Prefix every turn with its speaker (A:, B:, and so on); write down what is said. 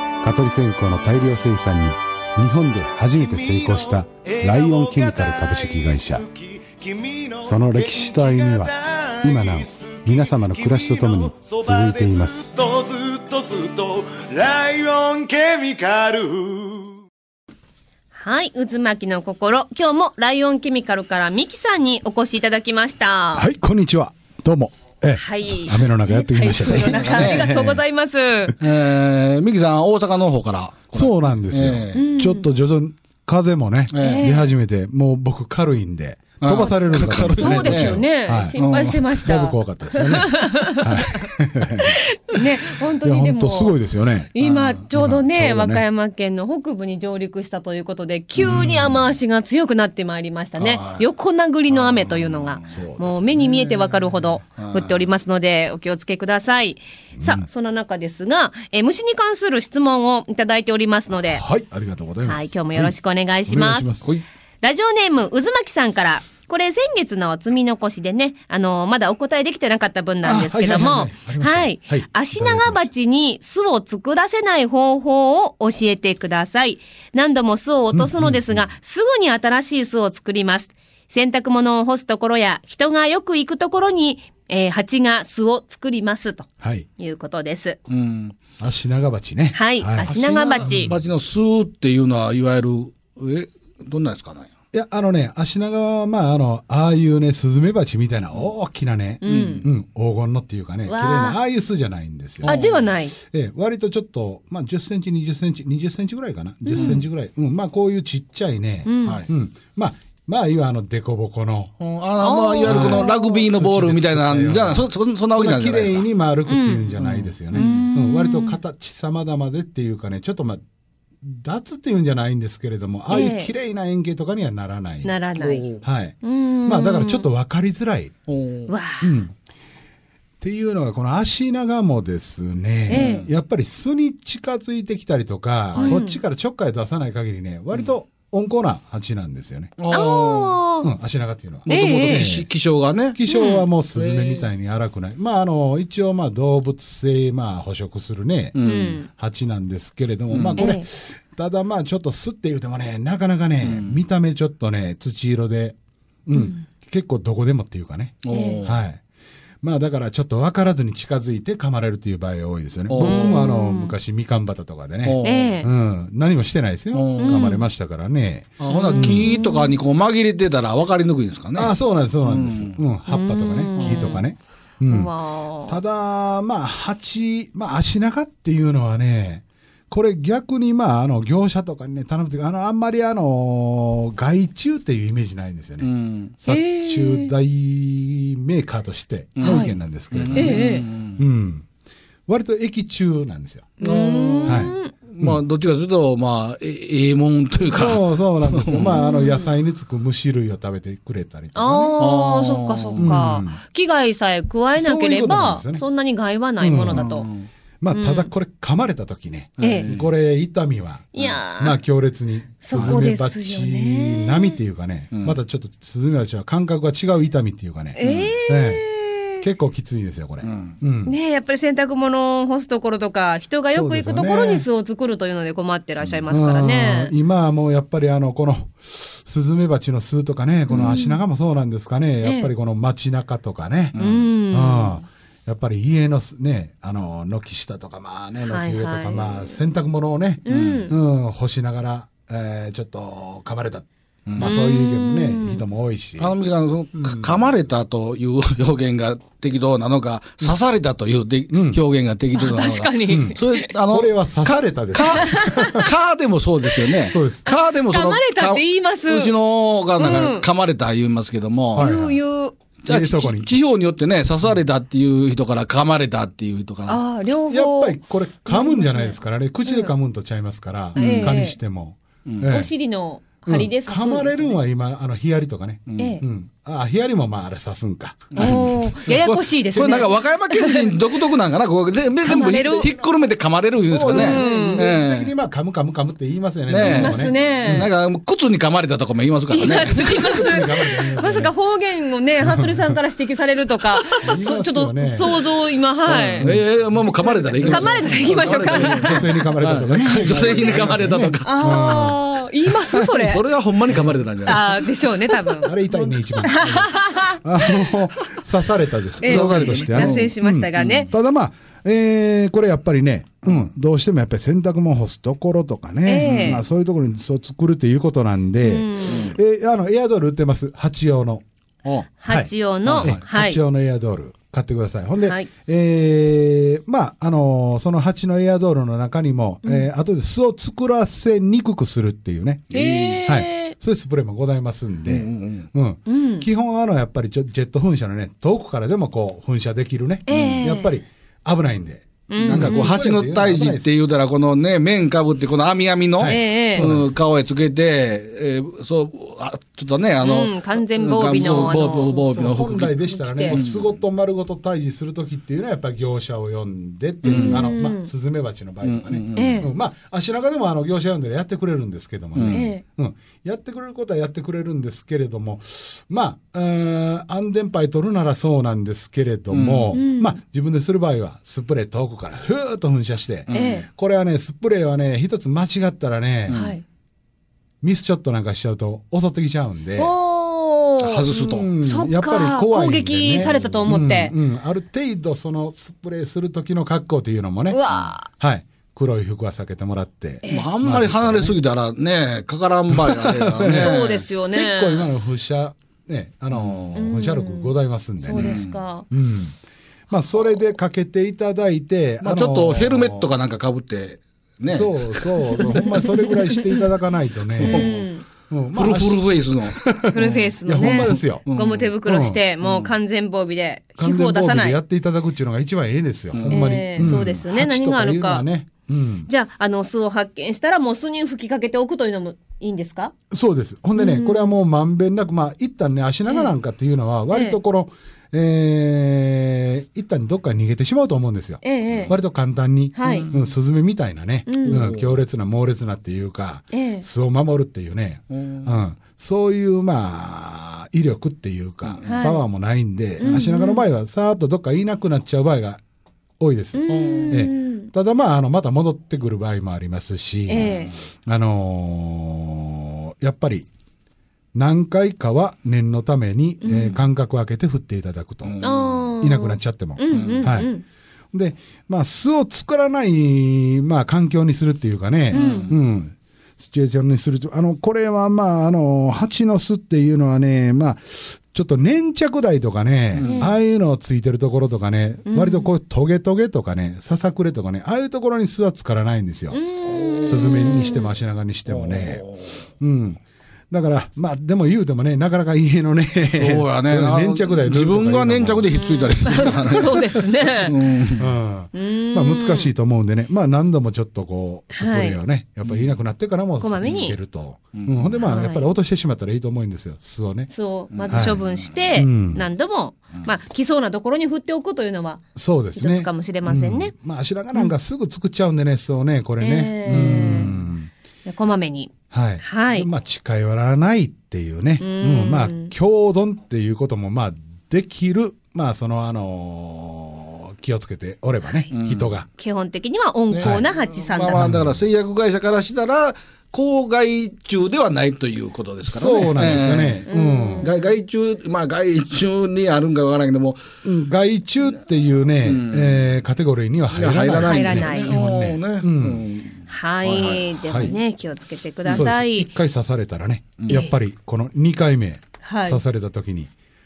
A: 蚊取り線香の大量生産に日本で初めて成功したライオンケミカル株式会社その歴史と歩みは今なお皆様の暮らしとともに続いています
B: ずっとずっとずっとライオンケミカル
C: はい。渦巻きの心。今日もライオンケミカルからミキさんにお越しいただきました。
A: はいこんにちはどうもええ
C: はい。
A: 雨の中やってきました
C: 台風の
A: ね
C: 中ありがとうございます。
D: えー、ミキさん、大阪の方から。
A: そうなんですよ、
D: え
A: ちょっと徐々に風もね、
D: ええ。
A: 出始めてもう僕軽いんで。
D: あ
A: 飛ばされるのかと思って
C: そうですよね。
A: はい
C: 心配してました。
A: だいぶ怖かったですよね。はい。
C: ね、本当にでも。
A: 本当すごいですよね。
C: 今、ちょうどね、
A: 今ちょうどね
C: 和歌山県の北部に上陸したということで、急に雨足が強くなってまいりましたね。
D: はい
C: 横殴りの雨というのが、
A: ね
C: もう目に見えてわかるほど降っておりますので、お気をつけください。さあ、その中ですが、えー虫に関する質問をいただいておりますので、
A: はい、ありがとうございます。
C: はい、今日もよろしくお願いします。
A: お願いします
D: ほい
C: ラジオネーム、渦巻さんから、これ先月の積み残しでね、あのまだお答えできてなかった分なんですけども、
A: あはい
C: 足長鉢に巣を作らせない方法を教えてください。何度も巣を落とすのですが、すぐに新しい巣を作ります。洗濯物を干すところや、人がよく行くところに、えー蜂が巣を作りますと
A: はい。
C: いうことです。
D: うん。
A: 足長鉢ね。
C: はい足長鉢
D: バチのスーっていうのは、いわゆる、え、どんなやつかな。
A: いや、あのね、足長は、まあ、あの、ああいうね、スズメバチみたいな大きなね、うん、黄金のっていうかね、綺麗な、ああいう巣じゃないんですよ。
C: あ、ではない。
A: ええ、割とちょっと、まあ、10センチ、20センチ、20センチぐらいかな。10センチぐらい。うん、まあ、こういうちっちゃいね、
D: はい。
A: うん、まあ、まあ、いわゆるあの、デコボコの、
D: うんあの、まあ、いわゆるこのラグビーのボールみたいな、じゃあ、そ、そそんなわけなんじ
A: 綺
D: ゃないですか。
A: 麗に丸くっていうんじゃないですよね。うん割と形様々でっていうかね、ちょっとまあ、脱っていうんじゃないんですけれども、ああいう綺麗な円形とかにはならない。
C: ならない。
A: はい。
C: うん。
A: まあだからちょっと分かりづらい。
D: おー
C: わあ。
A: っていうのが、この足長もですね、やっぱり巣に近づいてきたりとか、こっちからちょっかい出さない限りね、割と温厚な蜂なんですよね。
D: あー
C: あー
A: うん、足長っていうのは。
D: もともと
C: ええ
D: 気気象がね。
A: 気象はもうスズメみたいに荒くない。まああの、一応まあ動物性、まあ捕食するね、
C: うん。
A: 蜂なんですけれども、まあこれ、
C: ええ
A: ただまあちょっと巣って言うてもね、なかなかね、見た目ちょっとね、土色で、うん、結構どこでもっていうかね。はい。まあだからちょっと分からずに近づいて噛まれるという場合が多いですよね。
D: お
A: 僕
D: ー
A: もあの、昔みかん畑とかで
D: お
A: ね、
D: ー
C: ええ
A: うん、何もしてないですよ。
D: うん
A: 噛まれましたからね。
D: あほな、木とかにこう紛れてたら分かりにくいんですかね。
A: ああ、そうなんです、そうなんです。うん、葉っぱとかね、木とかね。うん。ただ、まあ、蜂、まあ、足長っていうのはね、これ逆に、まあ、あの、業者とかにね、頼むというか、あの、あんまりあの、害虫っていうイメージないんですよね。
D: うん。
A: 殺虫大メーカーとしての意見なんですけれども、ね
C: ええ
A: うん。割と液中なんですよ。
D: うん
A: は
D: まあ、どっちかというと、まあ、えええもんという
A: い。
D: か。
A: そうそうなんですよ。まあ、あの、野菜につく虫類を食べてくれたりとかね。
C: ああ、そっかそっか
A: うん。
C: 危害さえ加えなければ、
A: ですよね
C: そんなに害はないものだと。
A: まあ、ただこれ噛まれた時ね、
C: ええ。
A: これ痛みは、
C: いやー。
A: まあ強烈に、ス
C: そ
A: ズメバ
C: こですよ
A: チ
C: ね
A: 並みっていうかね、またちょっとスズメバチは感覚が違う痛みっていうかね、
C: え
A: ええ。結構きついですよ、これ。うん。
C: ねえ、やっぱり洗濯物を干すところとか、人がよく行くところに巣を作るというので困ってらっしゃいますからね。
A: うん。今はもうやっぱりあの、この、スズメバチの巣とかね、この足長もそうなんですかね、やっぱりこの街中とかね、
C: う
A: うん
C: ん。
A: やっぱり家のすね、あの、軒下とか、まあね、
C: はい
A: 軒上とか、
C: はい
A: まあ洗濯物をね、
C: うん。
A: うん、干しながら、えーちょっと噛まれた。まあそういう意見もね、人も多いし。
D: あの、みきさん、その、か噛まれたという表現が適当なのか、刺されたというで表現が適当なのか。
C: 確かに。
D: それ、あの、
A: これは刺されたです。
D: か、かでもそうですよね。
A: そうです
D: かでもその、
C: 噛まれたって言います
D: かうちのお母さん
C: うん
D: が噛まれた言いますけども、
A: はい
C: ゆう
D: 地地方によってね、刺されたっていう人から噛まれたっていう人から。
C: ああ、両
A: やっ
C: 方。
A: ぱりこれ噛むんじゃないですからね。口で噛むんとちゃいますから、
C: ええ
A: 蚊にしても。ええ
C: お尻の針で刺す。
A: うん噛まれるんは今、あの、ヒアリとかね。
C: ええ
A: うん。あ、ヒアリもまああれ刺すんか。
C: おーややこしいですね。
D: これなんか和歌山県人 独特なんかな、ここ全部ひっくるめて噛まれる言うんですかね。
A: そうですね。イメージ的
D: え
A: にまあ、噛む噛む噛むって言いますよね。
D: ねえ
A: 日本語
C: いますね。
D: えなんか、靴に噛まれたとかも言いますから
C: いま
D: ね。
C: す、います。まさか方言をね、服部さんから指摘されるとか、ちょっと想像今、はい。
D: ええもうもう噛まれたら行きましょう。
C: 噛まれたら行きましょうか。
A: 女性に噛まれたとかね。
D: 女性に噛まれたとか。
C: ああ、言いますそれ。
D: それはほんまに噛まれてたんじゃない？
C: ああ、でしょうね、多分。
A: あれ痛いね、一番。あの、刺されたです。
C: ええ
A: 刺されとして。あの
C: 脱線しましたがね。
A: ただまあ、えーこれやっぱりね、うん、どうしてもやっぱり洗濯物干すところとかね、
C: ええ
A: まあそういうところにそう作るということなんで、えーあの、エアドール売ってます。八用の。
C: 八葉の、
A: え
C: はい
A: 八。用のエアドール。買ってください。ほんで、
C: はい
A: えーまあ、あのーその蜂のエアドールの中にも、えー後で巣を作らせにくくするっていうね。
C: えー
A: はい。そういうスプレーもございますんで、うん
C: うん
A: 基本あの、やっぱりちょジェット噴射のね、遠くからでもこう、噴射できるね。
C: ええ。
A: やっぱり危ないんで。
D: なんかこう、蜂の退治って言うたら、このね、面かぶって、この網網の、
A: はい。
D: 顔へつけて、えーそう、あちょっとね、あの、
C: うん完全防備の
D: 防防備の
A: 本
D: 服
A: 来でしたらね、もう巣ごと丸ごと退治するときっていうのは、やっぱり業者を呼んでっていう、あの、まあ、スズメバチの場合とかね。
C: ええ。
A: うん。まあ、足長でもあの業者呼んでやってくれるんですけどもね、うん。やってくれることはやってくれるんですけれども、まあ、うーん安全牌取るならそうなんですけれども、まあ、自分でする場合は、スプレー遠くからふーっと噴射して、
C: え
A: これはね、スプレーはね、一つ間違ったらね、
C: えはい。
A: ミスショットなんかしちゃうと襲ってきちゃうんで、
D: 外すと。
A: うん。やっぱり怖いんで、ね、
C: 攻撃されたと思って。
A: うん。うん。ある程度そのスプレーする時の格好というのもね。
C: うわ
A: はい。黒い服は避けてもらって、
D: まあ、あんまり離れすぎたらね、かからん場合があれだね。
C: そうですよね。
A: 結構今の噴射ねあのー噴射力ございますんで
C: そうで
A: ね
C: すか。
A: うんまあそれでかけていただいて、
D: まあ、ちょっとヘルメットかなんかかぶって、ね。
A: そうそう。ほんまにそれぐらいしていただかないと
C: う
A: ね、
C: ん。
A: うん。まあ
D: フルフルフェイスの。
C: フルフェイス
A: いや
C: のね
A: ほんまで。すよ、
C: ゴム手袋して、もう完全防備で、皮膚を出さない。
A: 備でや。っていただくっていうのが一番ええですよ、ほんまに、
C: ええそうですね。
A: 蜂
C: 何があるか。じゃあ、あの、巣を発見したら、もう巣に吹きかけておくというのもいいんですか？
A: そうです。ほんでね、これはもうまんべんなく、まあ、一旦ね、足長なんかっていうのは、割とこの、えー、一旦どっかに逃げてしまうと思うんですよ。
C: ええええ。
A: 割と簡単に、
C: はい。
A: うん、スズメみたいなね、
C: うん。
A: うん強烈な猛烈なっていうか、
C: ええ。
A: 巣を守るっていうね、うん。そういう、まあ、威力っていうか、
C: はい。
A: パワーもないんで、足長の場合は、さーっとどっかいなくなっちゃう場合が多いです。ええただまあ、あの、また戻ってくる場合もありますし、
C: ええ
A: あのーやっぱり、何回かは念のために、えー間隔を空けて振っていただくと。いなくなっちゃっても。
C: うんうんうん
A: はい。で、まあ、巣を作らない、まあ、環境にするっていうかね、うん。シチュエーションにすると、あの、これは、まあ、あの、蜂の巣っていうのはね、まあ、ちょっと粘着剤とかね、ああいうのをついてるところとかね、割とこう、トゲトゲとかね、ささくれとかね、ああいうところに巣は作らないんですよ。スズメにしても足長にしてもね。うん。だから、まあ、でも言うてもね、なかなか家のね、
D: そうやね。
A: 粘着剤
D: 自分が粘着でひっついたり。するからね。
C: そうですね。
A: うん。まあ難しいと思うんでね、まあ何度もちょっとこう、スプレーをね、やっぱりいなくなってからも
C: こまめに
A: つけると。うん。ほんでまあ、やっぱり落としてしまったらいいと思うんですよ、巣をね。
C: そう、まず処分して、
A: うん。
C: 何度も、まあ、来そうなところに振っておくというのは、
A: そうですね。
C: かもしれませんね。
A: うん。まあ白髪なんかすぐ作っちゃうんでね、巣をね、これね。
C: ええ
A: うん
C: こまめに。
A: はい。
C: はい
A: でまあ近寄らないっていうね。うんまあ、共存っていうこともまあできる、まあそのあのー気をつけておればね、人が。
C: 基本的には温厚な蜂さんだと。
D: まあまあ、だから製薬会社からしたら、公害虫ではないということですからね。
A: そうなんですよね。うん
D: ええ。害害虫、まあ害虫にあるんかわからないけども、
A: うん害虫っていうね、えーカテゴリーには入らない
D: 入らない
C: 入らない
A: 基本ね。
D: ね
A: うん
C: はい、
D: はい。
C: でもね、気をつけてください。
A: 一。回刺されたらね、やっぱりこの2回目、
C: はい。
A: 刺された時に、